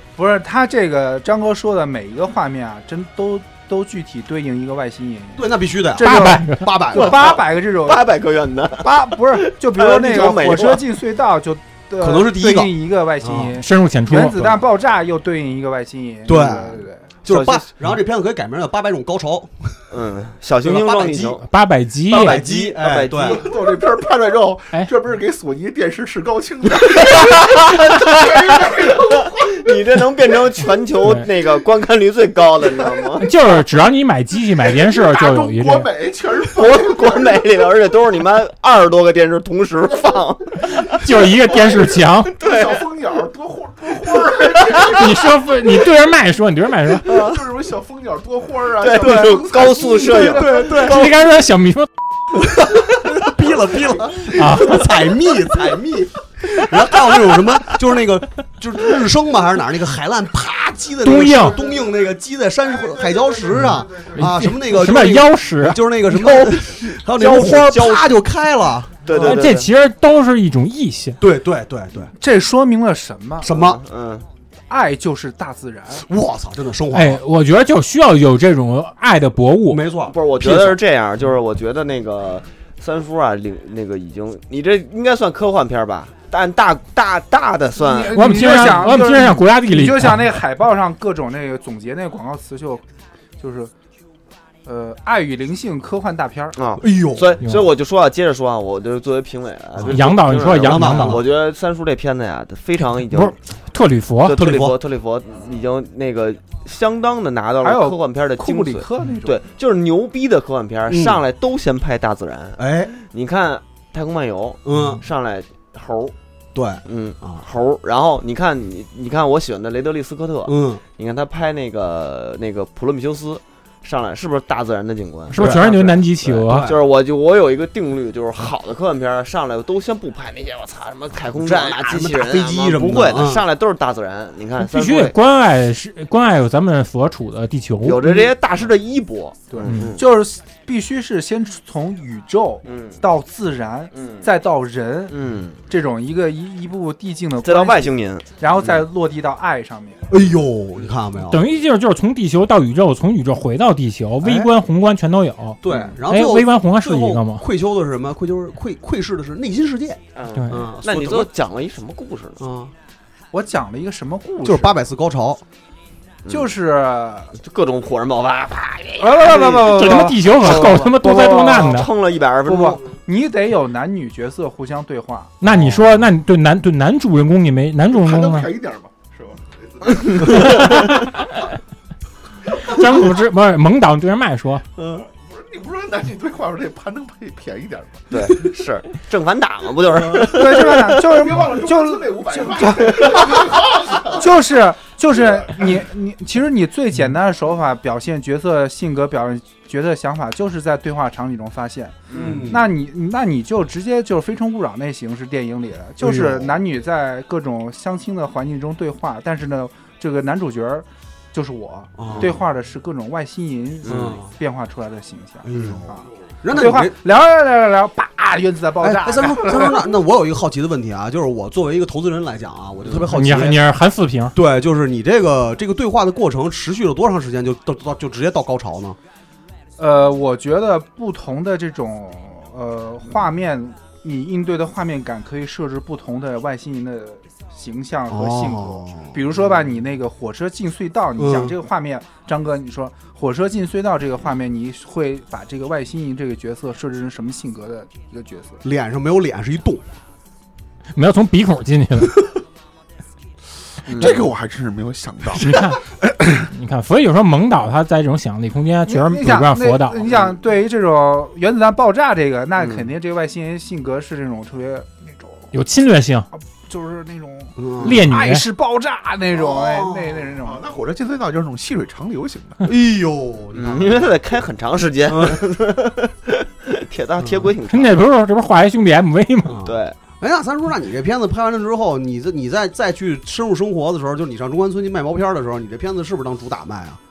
不是他这个张哥说的每一个画面啊，真都都具体对应一个外星人。对，那必须的，这八就百个八百就个，八百个这种八百个原子弹，八不是，就比如说那还个有那呃种美国火车进隧道就可可能是第一个一个外啊星人， 深入浅出。原子弹爆炸又对应一个外星人，对对对。就是八小心，然后这片子可以改名叫《八百种高潮》，嗯，小行星撞地球，八百级，八百集，集八百哎，集对， 我这片儿拍出来之后哎，这不是给索尼电视视高清的，你这能变成全球对那个观看率最高的，你知道吗？就是只要你买机器 买电视就大有中一国个。美全 是国国美里边，而且都是你妈二十多个电视同时放，就是一个电视 墙。小蜂鸟，多花多花儿你说不？你对着麦说，你对着麦说，啊，就是什么小蜂鸟多花儿啊，嗯对小对虫子高速摄影对对这应该说小蜜蜂逼了逼 了啊，采蜜采蜜。然后还有那种什么，就是那个，就是日升吧，还是哪儿那个海浪啪击在那个东映东映那个击在山海礁石上嗯啊，什么那个什么哎就是那个妖石，啊就是那个什么，还有那种花礁石啪就开了。对对对，啊这其实都是一种意象。对对对对，这说明了什么？什么？嗯，爱就是大自然。我操，真的升华了，哎，我觉得就需要有这种爱的博物。没错，不是，我觉得是这样，就是我觉得那个三叔啊，领那个已经，你这应该算科幻片吧？但大大大的算，你我们嗯呃你平就时想，我们平时像国家地理，啊你就像那个海报上各种那个总结那个广告词，就就是呃，爱与灵性科幻大片儿。啊。哎呦，所以，所以我就说啊，接着说啊，我就作为评委啊，就是杨导，你说就是杨杨导杨导我觉得三叔这片子呀，非常已经不是哦特吕弗对，特特里佛弗特里弗已经那个相当的拿到还了有科幻片的库精布里髓。克那种，对，就是牛逼的科幻片儿，嗯上来都先拍大自然。哎，你看《太空漫游嗯》，，上来猴儿，对嗯，啊，猴儿。然后你看你，你看我喜欢的雷德利·斯科特，嗯，你看他拍那个那个《普罗米修斯》，上来是不是大自然的景观？是不是全是对牛南极企对鹅？就是我就我有一个定律，就是好的科幻片儿上来都先不拍那些我操什么太空站啊、这机器什么大人啊、飞机什么的不会嗯上来都是大自然。你看，啊必三须叔得也关爱是关爱有咱们所处的地球，有着这些大师的衣钵。对嗯就是必须是先从宇宙嗯到自然，嗯再到人嗯，这种一个一一步递进的，再到外，星人，然后再落地到爱上面。哎呦，你看到没有？等于就是就是从地球到宇宙，从宇宙回到地球，微观宏观全都有。对，嗯嗯然后哎最，后微观宏观是最一后个吗？愧疚的是什么？愧疚是愧愧视的是内心世界，嗯，对，嗯，那你嗯所都以讲了一什么故事呢？整个啊，我讲了一个什么故事？就是八嗯百次高潮，就是就各种火山爆发，啪，不不不不这他妈地球哦可够他妈多灾多难的。 撑了一百二十不分不钟。，你得有男女角色互相对话。 那你说，那你对男对男主人公你没男主人还公能呢？便宜点吗？是吧？张鲁之不是蒙导，你对着麦说，嗯，不是你不是说男女对话吗？这还能配便宜点吗？对，是正反打嘛，不就是？对，是吧？就是别忘了，就是那五百块。就是就是你你，其实你最简单的手法表现角色性格、表现角色想法，就是在对话场景中发现。嗯那你那你就直接就是《非诚勿扰》那形式电影里的，嗯就是男女在各种相亲的环境中对话，但是呢，这个男主角儿就是我，啊对话的是各种外星人嗯变化出来的形象。哎呦啊，然后那对你话这聊聊聊聊聊，叭，原子弹爆哎，炸哎，三叔，三叔，那那我有一个好奇的问题啊，就是我作为一个投资人来讲啊，我就特别好奇你，你是含四瓶，对，就是你这个这个对话的过程持续了多长时间就，到到就直接到高潮呢？呃，我觉得不同的这种呃画面，你应对的画面感可以设置不同的外星人的形象和性格。哦比如说吧，你那个火车进隧道，你嗯想这个画面，张哥，你说火车进隧道这个画面，你会把这个外星人这个角色设置成什么性格的一个角色？脸上没有脸是一洞，你要从鼻孔进去的。这个我还真是没有想到。你看， 你看，所以有时候蒙导他在这种想象力空间，确实比你不上想佛嗯导那。你想，对于这种原子弹爆炸这个，那嗯肯定这个外星人性格是这种特别那种，有侵略性，就是那种嗯烈女，爱是爆炸那种，哎哦那那那种。啊那火车进隧道就是那种细水长流型的，哎 呦，你看嗯嗯因为他得开很长时间， 铁道铁轨挺长。那不是这不是画一兄弟 MV 啊，吗？对，哎，那三叔，那你这片子拍完了之后，你这你再再去深入生活的时候，就你上中关村去卖毛片儿的时候，你这片子是不是当主打卖啊？